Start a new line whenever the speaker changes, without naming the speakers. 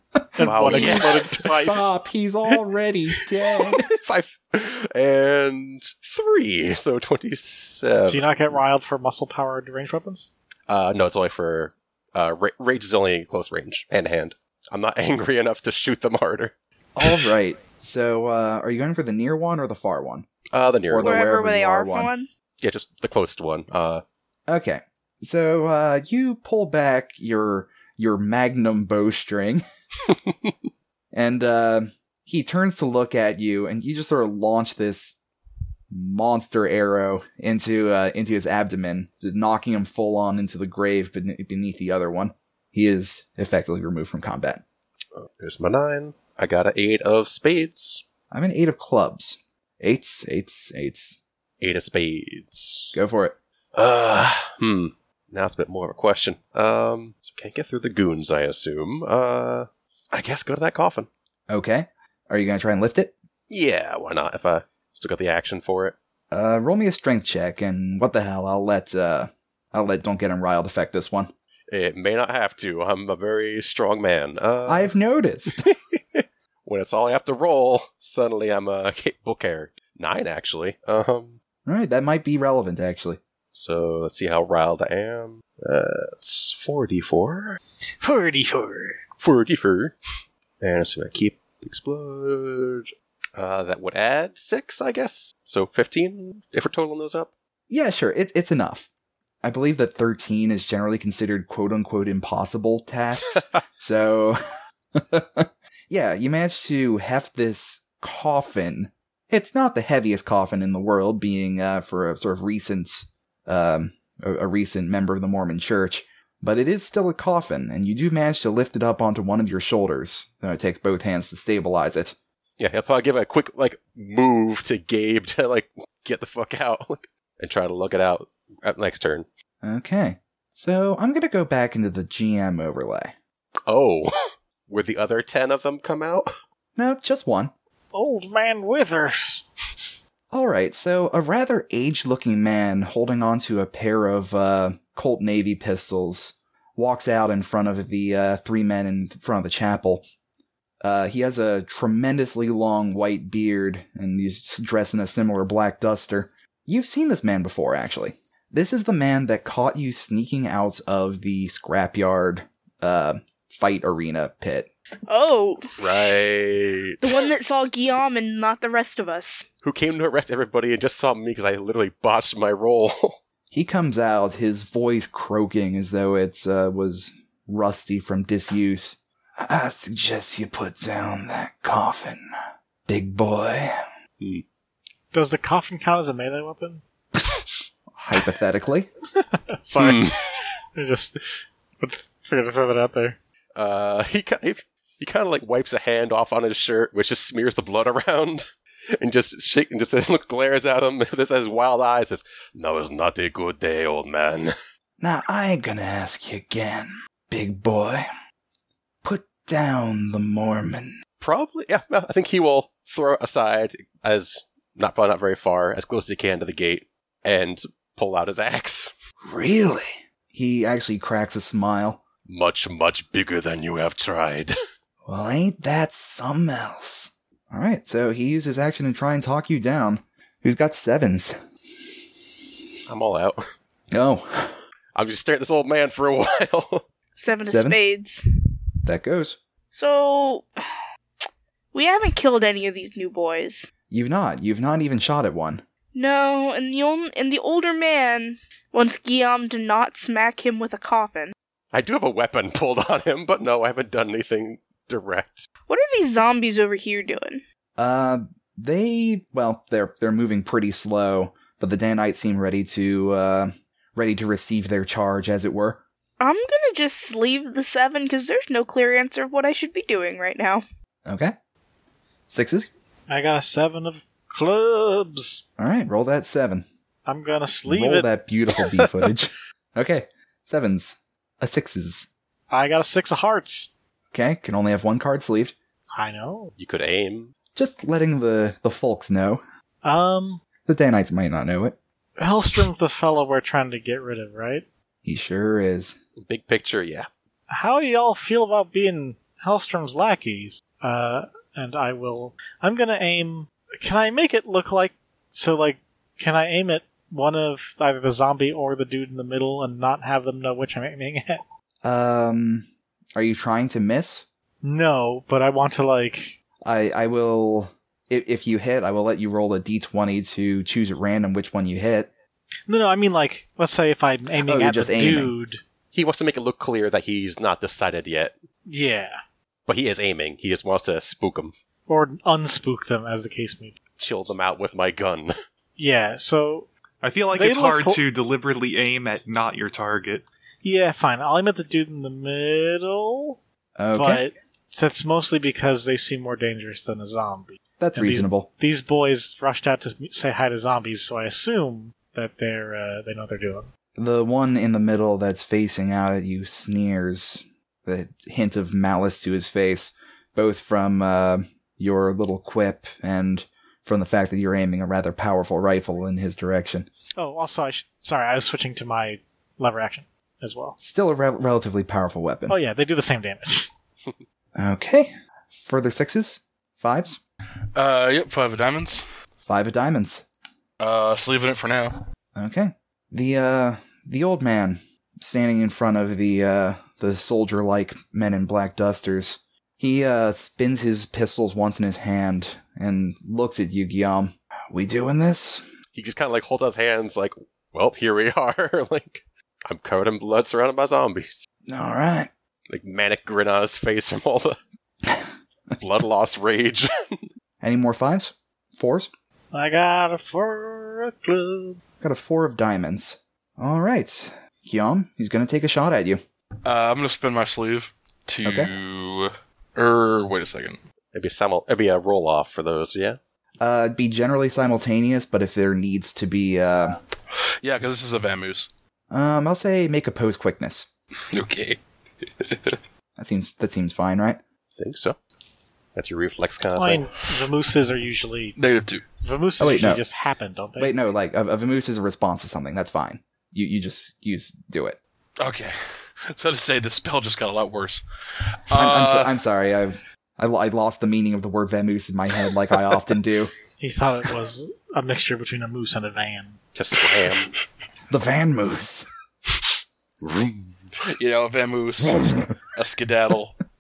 I, wow,
one
yeah.
exploded twice.
Stop! He's already dead.
five and three, so twenty-seven.
Do you not get riled for muscle powered ranged weapons?
Uh, no, it's only for uh, ra- rage is only close range and hand. I'm not angry enough to shoot them harder.
all right. So uh, are you going for the near one or the far one?
Uh, the near
Or
one.
the
Wherever
wherever
they
you
are,
are one.
one.
Yeah, just the closest one. Uh,
Okay. So uh, you pull back your your magnum bowstring, and uh, he turns to look at you, and you just sort of launch this monster arrow into uh, into his abdomen, just knocking him full on into the grave ben- beneath the other one. He is effectively removed from combat.
Oh, there's my nine. I got an eight of spades.
I'm an eight of clubs. Eights, eights, eights.
Eight of spades.
Go for it.
Uh, hmm. Now it's a bit more of a question. Um, so can't get through the goons, I assume. Uh, I guess go to that coffin.
Okay. Are you gonna try and lift it?
Yeah, why not? If I still got the action for it.
Uh, roll me a strength check, and what the hell? I'll let uh, I'll let don't get him riled affect this one.
It may not have to. I'm a very strong man. Uh,
I've noticed.
when it's all I have to roll, suddenly I'm a capable character. Nine, actually. Um,
All right, that might be relevant actually.
so let's see how riled I am. That's forty-four.
Forty four.
Forty-four. And so I keep explode. Uh, that would add six, I guess. So fifteen if we're totaling those up.
Yeah, sure. It's it's enough. I believe that thirteen is generally considered quote unquote impossible tasks. so, yeah, you managed to heft this coffin. It's not the heaviest coffin in the world, being uh, for a sort of recent, um, a, a recent member of the Mormon Church. But it is still a coffin, and you do manage to lift it up onto one of your shoulders. Though it takes both hands to stabilize it.
Yeah, he'll probably give a quick like move to Gabe to like get the fuck out and try to look it out at next turn.
Okay, so I'm gonna go back into the GM overlay.
Oh, would the other ten of them come out?
No, just one.
Old man Withers.
All right, so a rather aged looking man holding onto a pair of uh, Colt Navy pistols walks out in front of the uh, three men in front of the chapel. Uh, he has a tremendously long white beard and he's dressed in a similar black duster. You've seen this man before, actually. This is the man that caught you sneaking out of the scrapyard uh, fight arena pit.
Oh,
Right.
the one that saw Guillaume and not the rest of us.
Who came to arrest everybody and just saw me because I literally botched my role.
He comes out, his voice croaking as though it's uh, was rusty from disuse. I suggest you put down that coffin, big boy.
Does the coffin count as a melee weapon?
Hypothetically,
Sorry,
Hmm.
I just figured to throw that out there.
Uh, he ki- he, he kind of like wipes a hand off on his shirt, which just smears the blood around, and just shake and just says, look, glares at him with his wild eyes. Says, "Now is not a good day, old man."
now I ain't gonna ask you again, big boy. Put down the Mormon.
Probably, yeah. well, I think he will throw it aside as not probably not very far, as close as he can to the gate, and pull out his axe.
Really? He actually cracks a smile.
Much, much bigger than you have tried.
Well, ain't that something else? All right, so he uses action to try and talk you down. Who's got sevens?
I'm all out.
Oh,
I'm just staring at this old man for a while.
Seven of
Seven?
spades.
that goes.
So, we haven't killed any of these new boys.
You've not. You've not even shot at one.
No, and the old, and the older man wants Guillaume to not smack him with a coffin.
I do have a weapon pulled on him, but no, I haven't done anything direct.
What are these zombies over here doing?
Uh, they well, they're they're moving pretty slow, but the Danites seem ready to uh ready to receive their charge, as it were.
I'm gonna just sleeve the seven because there's no clear answer of what I should be doing right now.
Okay, sixes.
I got a seven of clubs.
All right, roll that seven.
I'm gonna sleeve
roll
it.
that beautiful B footage. Okay, sevens, a sixes.
I got a six of hearts.
Okay, can only have one card sleeved.
I know.
You could aim.
Just letting the the folks know.
Um,
The Danites might not know it.
Hellstrom's the fellow we're trying to get rid of, right?
He sure is.
Big picture, yeah.
How do y'all feel about being Hellstrom's lackeys? Uh, and I will. I'm gonna aim. Can I make it look like so? Like, can I aim at one of either the zombie or the dude in the middle and not have them know which I'm aiming at?
Um, are you trying to miss?
No, but I want to like.
I I will if, if you hit, I will let you roll a d20 to choose at random which one you hit.
No, no. I mean like. Let's say if I'm aiming
Oh, you're
at
just
the
aiming.
dude.
He wants to make it look clear that he's not decided yet,
Yeah.
but he is aiming. He just wants to spook him,
Or unspook them, as the case may be.
chill them out with my gun.
Yeah, so.
I feel like
They
it's
look
hard
cl-
to deliberately aim at not your target.
Yeah, fine. I'll aim at the dude in the middle.
Okay,
But that's mostly because they seem more dangerous than a zombie.
that's
and these-
reasonable.
These boys rushed out to say hi to zombies, so I assume that they're uh, they know what they're doing.
The one in the middle that's facing out at you sneers, the hint of malice to his face, both from uh, your little quip and from the fact that you're aiming a rather powerful rifle in his direction.
Oh, also, I sh- sorry, I was switching to my lever action as well.
Still a rel relatively powerful weapon.
Oh yeah, they do the same damage.
Okay. Further sixes, fives,
Uh, yep, five of diamonds.
five of diamonds.
Uh, sleeving it for now.
Okay. The uh the old man standing in front of the uh the soldier like men in black dusters. He uh spins his pistols once in his hand and looks at you, Guillaume. We doing this?
He just kind of like holds out his hands, like, "Well, here we are." like, I'm covered in blood, surrounded by zombies.
Alright.
Like manic grin on his face from all the blood loss rage.
Any more fives? Fours?
I got a fur a club.
Got a four of diamonds. Alright. Guillaume, he's gonna take a shot at you.
Uh, I'm gonna spin my sleeve to. Er, wait a second.
it'd be simul- It'd be a roll off for those, yeah.
Uh it'd be generally simultaneous, but if there needs to be uh
Yeah, because this is a vamoose.
um I'll say make a pose quickness.
Okay.
That seems that seems fine, right?
think so. That's your reflex kind of
I mean,
thing.
vamooses are usually
Negative two.
vamooses
Oh, wait,
usually
no.
just happen, don't they?
Wait, no, like a, a vamoose is a response to something. That's fine. You you just use do it.
Okay. So to say, the spell just got a lot worse.
I'm, I'm, so,
Uh,
I'm sorry. I've I, lo- I lost the meaning of the word vamoose in my head, like I often do.
He thought it was a mixture between a moose and a van.
Just slam.
The Van Moose.
Vroom.
Uh, You know, Van Moose, a skedaddle.